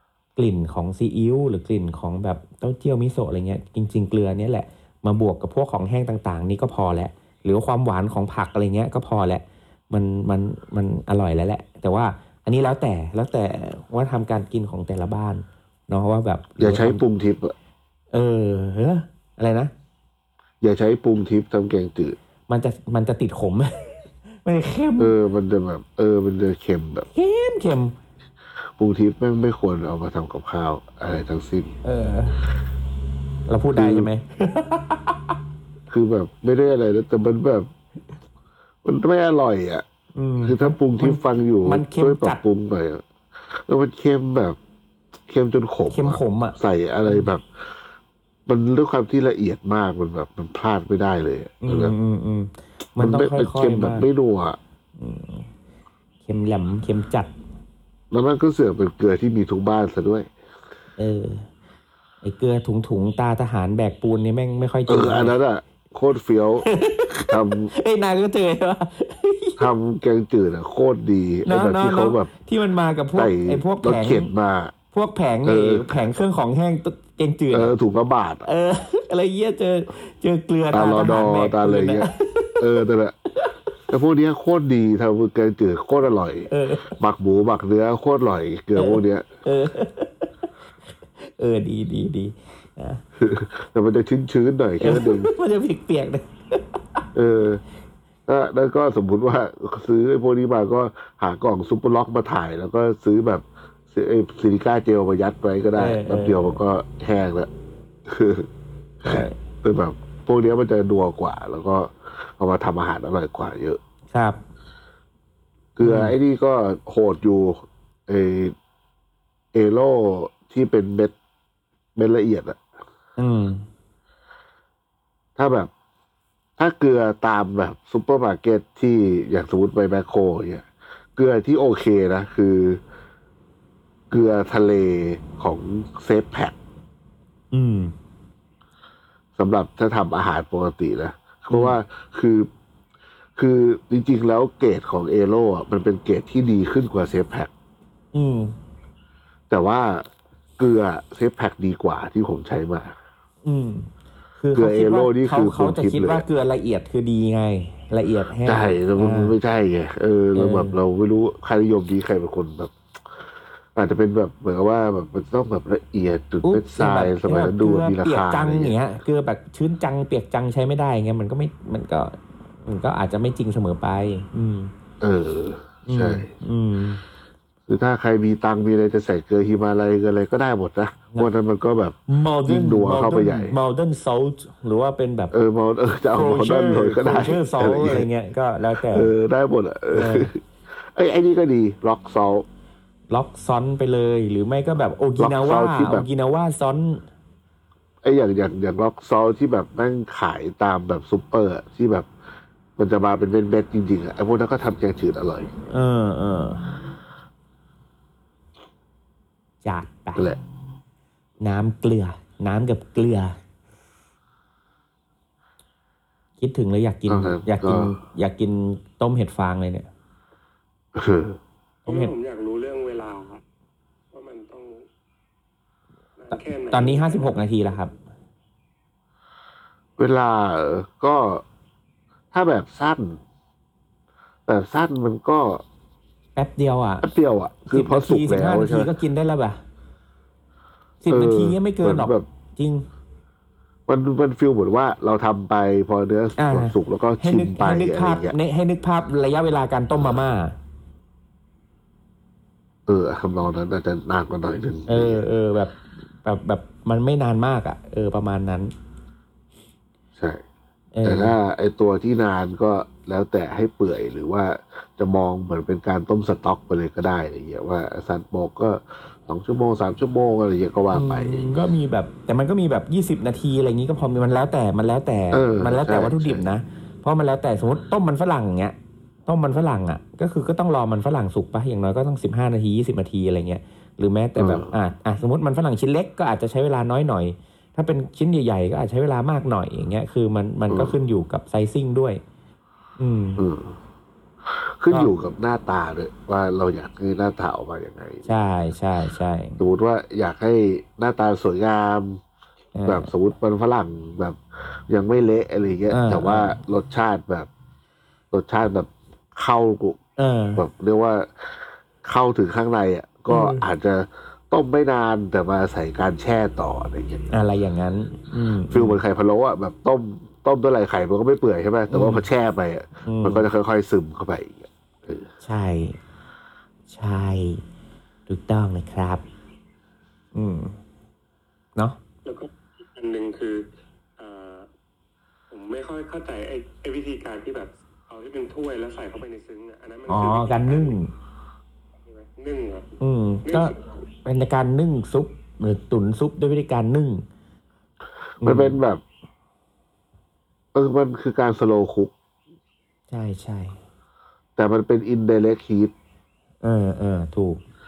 กลิ่นของซีอิ๊วหรือกลิ่นของแบบเต้าเจี้ยวมิโซะอะไรเงี้ยจริง ๆ เกลือเนี่ยแหละมาบวกกับพวกของแห้งต่าง ๆ นี่ก็พอแล้วหรือว่าความหวานของผักอะไรเงี้ยก็พอแล้วมันมันมันอร่อยแล้วแหละ แต่ว่าอันนี้แล้วแต่แล้วแต่ว่าทำการกินของแต่ละบ้านเนาะว่าแบบ อย่าใช้ปรุงทิพย์อะ เออเฮ้ออะไรนะ อย่าใช้ปรุงทิพย์ทำแกงจืด มันจะมันจะติดขม มันจะเข้ม เออ มันจะแบบ เออ มันจะเค็มแบบ เข้มเค็ม ปรุงทิพย์แม่งไม่ควรเอามาทำกับข้าว อะไรทั้งสิ้น เออ เราพูดได้ใช่ไหม คือแบบไม่ได้อะไรนะแต่มันแบบ มันไม่อร่อยอ่ะ อืม คือถ้าปรุงที่ฟังอยู่ มันเค็ม ช่วยปรับ จัด ปรุงหน่อยอะแล้วมันเค็มแบบเค็มจนขม เข้ม อะ ขมอ่ะ ใส่อะไรแบบ มันด้วยความที่ละเอียดมากมันแบบ มันพลาดไม่ได้เลยอะ อืม แบบ อืมอืมมันต้อง ไ ค่อย เค็ม ๆ แบ มา บ ก ไม่นัวอะ เค็มแหลมเค็มจัด แล้วมันก็เสือกเป็นเกลือที่มีทุกบ้านซะด้วย เออ ไอเกลือถุงถุงๆตาทหารแบกปูนนี่แม่งไม่ค่อย เอ เจ อ อ อันนั้นอ่ะ โคตรเฟี้ยว ท เอ้ยนายก็เจอใช่ปะ ำทำแกงจืดอ่ะ โคตรดีไอ้ เนาะ แบบ เนาะ ที่เขาแบบ ที่มันมากับพวก ใส่ ไอพวก ร แผ ถ ง เข็นมา พวกแผง เอ ไอ อ แผงเครื่องของแห้งตุ๊กเกงจืด เออ อะ ถุงกระบาดอะ เออ อะไรเยี่ยเจอ เจอเกลือ ตา ตา ล ท อดอ หารแบก ตาอะปูไร น เงี้ย อะ เออแต่ละแต่พวกเนี้ยโคตรดีทำแกงจืดโคตรอร่อย เออ หมักหมูหมักเนื้อโคตรอร่อยเกลือพวกเนี้ย เออ เออ ดีดีดีอ่ะ แต่มันจะชื้นๆหน่อยแค่นั้นเอง มันจะเปียกๆเลย เออถ้าแล้วก็สมมุติว่าซื้อไอ้พวกนี้มาก็หากล่องซุปเปอร์ล็อกมาถ่าย แล้วก็ซื้อแบบซื้อไอ้ซิลิก้าเจลมายัดไว้ก็ได้แป๊บเดียวมันก็แห้ง แล้วคือแต่แบบ พวกเนี้ยมันจะนัวกว่า แล้วก็เอามาทำอาหารอร่อยกว่าเยอะ ครับ เกลือไอ้นี่ก็โหดอยู่ไอเอโร่ที่เป็นเม็ดเม็ดละเอียดอะ อืม ถ้าแบบ ถ้าเกลือตามแบบซูเปอร์มาร์เก็ตที่อย่างสมมติไปแมคโครเนี่ยเกลือที่โอเคนะ คือ เกลือทะเลของเซฟแพค อืม สำหรับถ้าทำอาหารปกตินะ เพราะว่าคือคือจริงๆแล้วเกรดของเอโร่อะมันเป็นเกรดที่ดีขึ้นกว่าเซฟแพค อืม แต่ว่าเกลือเซฟแพคดีกว่าที่ผมใช้มา อืม คือ เกลือ ขาคิดว่า เอโร่นี่คือ เขา ปูน จะ ทิพย์ คิด เลย ว่าเกลือละเอียดคือดีไง ละเอียดแห้ง ใช่แล้วมัน อ่า ไม่ใช่ไงเออเรา เออ แบบเราไม่รู้ใครนิยมดีใครเป็นคนแบบ อาจจะเป็นแบบเหมือนกับว่าแบบมันต้องแบบละเอียดจุด อุ๊ เป็นทรายสมัยนั้นดู แบบ มีรา เปียก คา จัง อะไร อย่าง เงี้ย เงี้ยเกลือแบบชื้นจังเปียกจังใช้ไม่ได้เงี้ยมันก็ไม่มันก็ มันก็อาจจะไม่จริงเสมอไป อืม เออ ใช่ อืม คือถ้าใครมีตังค์มีอะไรจะใส่เกลือฮิมาลัยเกลืออะไรก็ได้หมดนะเพราะนั้นมันก็แบบ ยิ่ Mountain งดัวเข้าไปใหญ่ Mountain Salt หรือว่าเป็นแบบ เออมาเออจะเอามาด้านเลยก็ได้ Kosher Salt อะไรเงี้ยก็แล้วแต่ เออได้หมดอะเออ เออ ไอ้ไอ้นี่ก็ดีล็อกซอล ล็อกซ้อนไปเลย หรือไม่ก็แบบโอกินาว่า Rock salt ที่แบ โอบ กินาว่าซ้อน ไอ้อย่างอย่างอย่างล็อกซอลที่แบบแม่งขายตามแบบซุปเปอร์อะที่แบบ มันจะมาเป็นเม็ดๆจริงๆอ่ะไอ้พวกนั้นก็ทำแกงจืดอร่อย เออเออจัดไป นั่นแหละ น้ำเกลือ น้ำกับเกลือ คิดถึงเลยอยากกิน เอาครับ อยากกิน ก็ อยากกินต้มเห็ดฟางเลยเนี่ย เออ ผมเห็น ผมอยากรู้เรื่องเวลาครับว่ามันต้องนานแค่ไหน ตอนนี้ห้าสิบหกนาทีแล้วครับ เวลาเออก็ถ้าแบบสั้น แบบสั้นมันก็ แป๊บเดียวอ่ะ แป๊บเดียวอ่ะ คือพอสุก สิบ แล้ว ห้านา ใช่ไหทีม ก็กินได้แล้วป่ะสิบนาทีเนี่ยไม่เกินหรอก เแบบ จริง มันมันฟิลเหมือนว่าเราทำไปพอเนื้อ อ่า สุกแล้วก็ ให้ ชิม นึก ไป ให้นึก อะ ภา ไร พ เงี้ย ในให้นึกภาพระยะเวลาการต้มมาม่า เออคำนองนั้นอาจจะนานกว่าหน่อยนึง เออเออแบบแบบแบบมันไม่นานมากอ่ะ เออ ประมาณนั้น ใช่ เออ แต่ถ้าไอตัวที่นานก็แล้วแต่ให้เปื่อยหรือว่าจะมองเหมือนเป็นการต้มสต๊อกไปเลยก็ได้อะไรเงี้ยว่าสัตว์บอกก็สองชั่วโมงสามชั่วโมงอะไรเงี้ยก็ว่าไป อืมก็มีแบบ แต่มันก็มีแบบยี่สิบ20 นาทีอะไรอย่างนี้ก็พอมีมันแล้วแต่มันแล้วแต่ เออ มันแล้วแต่ ใช่ วัตถุดิบ ใช่ นะเพราะมันแล้วแต่สมมติต้มมันฝรั่งอย่างเงี้ยต้มมันฝรั่งอ่ะ ก็คือก็ต้องรอมันฝรั่งสุกปะอย่างน้อยก็ต้องสิบห้านาทียี่สิบนาทีอะไรเงี้ยหรือแม้แต่แบบอ่ะอ่ะสมมติมันฝรั่งชิ้นเล็กก็อาจจะใช้เวลาน้อยหน่อย ถ้าเป็นชิ้นใหญ่ๆก็อาจใช้เวลามากหน่อยอย่างเงี้ยคือมันมันก็ขึ้นอยู่กับไซซิ่งด้วย อืม อืมขึ้น ก็ อยู่กับหน้าตาด้วยว่าเราอยากให้หน้าตาออกมาอย่างไง ใช่ใช่ใช่ สมมติว่าอยากให้หน้าตาสวยงาม เออ แบบสมมติมันฝรั่งแบบ ยังไม่เละอะไรเงี้ย อ่า แต่ว่ารสชาติแบบ รสชาติแบบเข้ากุ เออ แบบเรียกว่าเข้าถึงข้างในอ่ะก็ อืม อาจจะต้มไม่นานแต่มาใส่การแช่ต่ออะไรอย่างเงี้ย อะไรอย่างนั้น อืม ฟิลเหมือนไข่พะโล้อ่ะแบบต้มต้มด้วยไหลไข่มันก็ไม่เปื่อยใช่ไหมแต่ว่าพอแช่ไปอ่ะ อืม มันก็จะค่อยๆซึมเข้าไปอีกอ่ะ ใช่ ใช่ถูกต้องเลยครับ อืม เนาะ แล้วก็อันหนึ่งคือเอ่อผมไม่ค่อยเข้าใจไอ้ไอ้วิธีการที่แบบเอาที่เป็นถ้วยแล้วใส่เข้าไปในซึ้งอะอันนั้นมัน อ๋อ คืวิธี การนึ่ง ใช่ไหมนึ่งเหรอ อืม นึ่ง ก็เป็นการนึ่งซุปหรือตุ๋นซุปด้วยวิธีการนึ่งอื มันเป็นแบบเออมันคือการสโลว์คุก ใช่ใช่ แต่มันเป็นอินเดเล็กฮีท เออเออถูก